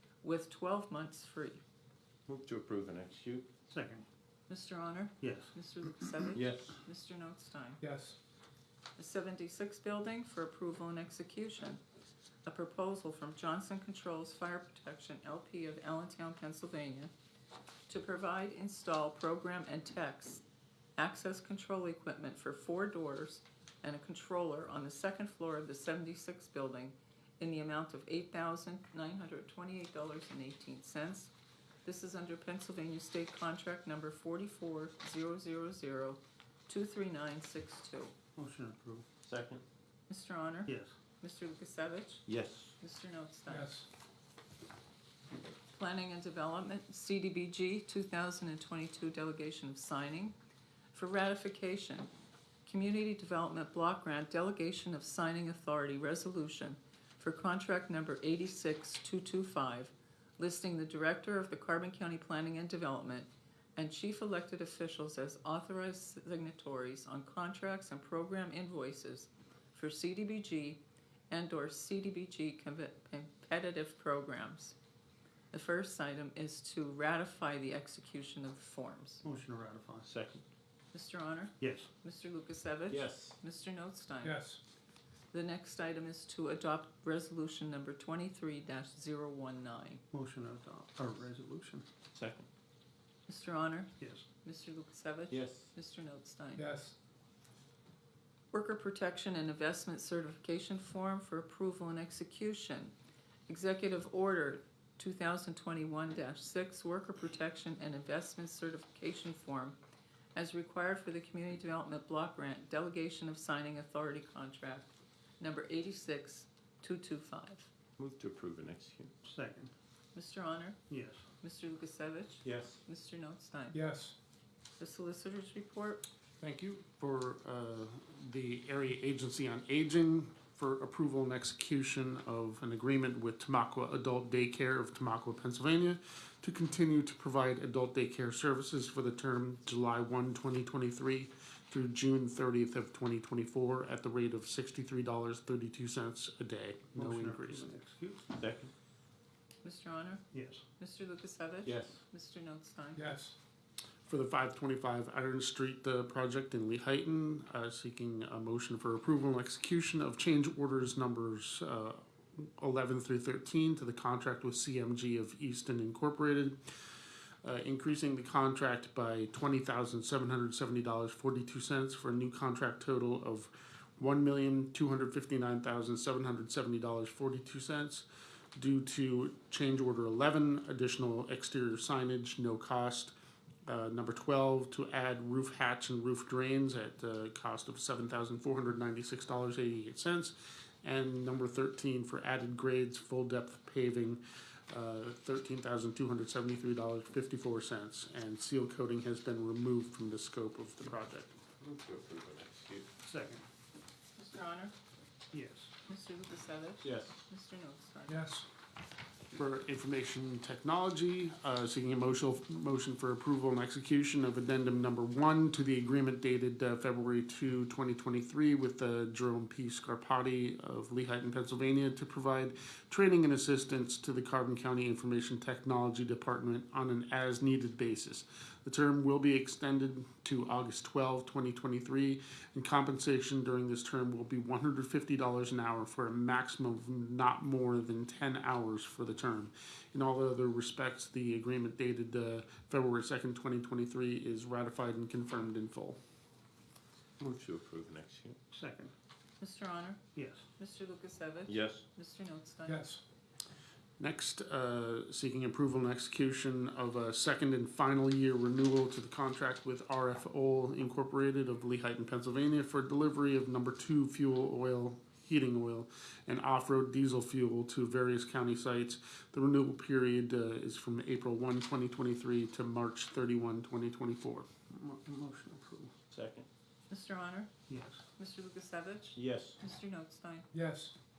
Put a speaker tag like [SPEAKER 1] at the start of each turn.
[SPEAKER 1] with twelve months free.
[SPEAKER 2] Move to approve and execute.
[SPEAKER 3] Second,
[SPEAKER 1] Mr. Honor?
[SPEAKER 3] yes.
[SPEAKER 1] Mr. Lukasevich?
[SPEAKER 2] Yes.
[SPEAKER 1] Mr. Notstein?
[SPEAKER 4] yes,
[SPEAKER 1] The seventy-six building for approval and execution. A proposal from Johnson Controls Fire Protection LP of Allentown, Pennsylvania to provide, install, program, and text access control equipment for four doors and a controller on the second floor of the seventy-six building in the amount of eight thousand nine hundred twenty-eight dollars and eighteen cents. This is under Pennsylvania State Contract Number forty-four zero zero zero two three nine six two.
[SPEAKER 3] Motion approved,
[SPEAKER 2] Second.
[SPEAKER 1] Mr. Honor?
[SPEAKER 3] yes.
[SPEAKER 1] Mr. Lukasevich?
[SPEAKER 2] Yes.
[SPEAKER 1] Mr. Notstein?
[SPEAKER 4] yes,
[SPEAKER 1] Planning and Development, CDBG, two thousand and twenty-two delegation of signing. For ratification, Community Development Block Grant Delegation of Signing Authority Resolution for contract number eighty-six two-two-five, listing the Director of the Carbon County Planning and Development and chief elected officials as authorized signatories on contracts and program invoices for CDBG and/or CDBG com- competitive programs. The first item is to ratify the execution of the forms.
[SPEAKER 3] Motion to ratify,
[SPEAKER 2] Second.
[SPEAKER 1] Mr. Honor?
[SPEAKER 3] yes.
[SPEAKER 1] Mr. Lukasevich?
[SPEAKER 2] Yes.
[SPEAKER 1] Mr. Notstein?
[SPEAKER 4] yes,
[SPEAKER 1] The next item is to adopt resolution number twenty-three 19
[SPEAKER 3] Motion to adopt, or resolution,
[SPEAKER 2] Second.
[SPEAKER 1] Mr. Honor?
[SPEAKER 3] yes.
[SPEAKER 1] Mr. Lukasevich?
[SPEAKER 2] Yes.
[SPEAKER 1] Mr. Notstein?
[SPEAKER 4] yes,
[SPEAKER 1] Worker Protection and Investment Certification Form for Approval and Execution. Executive Order two thousand twenty-one six, Worker Protection and Investment Certification Form as required for the Community Development Block Grant Delegation of Signing Authority Contract, number eighty-six two-two-five.
[SPEAKER 2] Move to approve and execute.
[SPEAKER 3] Second,
[SPEAKER 1] Mr. Honor?
[SPEAKER 3] yes.
[SPEAKER 1] Mr. Lukasevich?
[SPEAKER 2] Yes.
[SPEAKER 1] Mr. Notstein?
[SPEAKER 4] yes,
[SPEAKER 1] The Solicitor's Report?
[SPEAKER 5] Thank you for uh, the Area Agency on Aging for approval and execution of an agreement with Tamaqua Adult Daycare of Tamaqua, Pennsylvania to continue to provide adult daycare services for the term July 1, 2023 through June 30th of 2024 at the rate of $63.32 a day, no
[SPEAKER 3] Motion to
[SPEAKER 5] increase.
[SPEAKER 3] approve and Execute,
[SPEAKER 2] Second.
[SPEAKER 1] Mr. Honor?
[SPEAKER 3] yes.
[SPEAKER 1] Mr. Lukasevich?
[SPEAKER 2] Yes.
[SPEAKER 1] Mr. Notstein?
[SPEAKER 4] yes,
[SPEAKER 5] for the 525 Iron Street uh, project in Lehighton, uh, seeking a motion for approval and execution of change orders numbers uh, 11 through 13 to the contract with CMG of Easton Incorporated, uh, increasing the contract by $20,770.42 for a new contract total of $1,259,770.42 due to change order 11, additional exterior signage, no cost, uh, number 12 to add roof hatch and roof drains at the cost of $7,496.88. And number 13 for added grades, full depth paving, uh, $13,273.54. And seal coating has been removed from the scope of the project.
[SPEAKER 2] Move to approve and execute.
[SPEAKER 3] Second,
[SPEAKER 1] Mr. Honor?
[SPEAKER 3] yes.
[SPEAKER 1] Mr. Lukasevich?
[SPEAKER 2] Yes.
[SPEAKER 1] Mr. Notstein?
[SPEAKER 4] yes,
[SPEAKER 5] for information technology, uh, seeking a motion, motion for approval and execution of addendum number one to the agreement dated uh, February 2, 2023 with uh, Jerome P. Scarpati of Lehighton, Pennsylvania to provide training and assistance to the Carbon County Information Technology Department on an as-needed basis. The term will be extended to August 12, 2023, and compensation during this term will be $150 an hour for a maximum of not more than 10 hours for the term. In all other respects, the agreement dated uh, February 2nd, 2023 is ratified and confirmed in full.
[SPEAKER 2] Move to approve and execute.
[SPEAKER 3] Second,
[SPEAKER 1] Mr. Honor?
[SPEAKER 3] yes.
[SPEAKER 1] Mr. Lukasevich?
[SPEAKER 2] Yes.
[SPEAKER 1] Mr. Notstein?
[SPEAKER 4] yes,
[SPEAKER 5] Next, uh, seeking approval and execution of a second and final year renewal to the contract with RF Oil Incorporated of Lehighton, Pennsylvania for delivery of number two fuel oil, heating oil, and off-road diesel fuel to various county sites. The renewal period uh, is from April 1, 2023 to March 31, 2024.
[SPEAKER 3] Mo- Motion approved,
[SPEAKER 2] Second.
[SPEAKER 1] Mr. Honor?
[SPEAKER 3] yes.
[SPEAKER 1] Mr. Lukasevich?
[SPEAKER 2] Yes.
[SPEAKER 1] Mr. Notstein?
[SPEAKER 4] yes,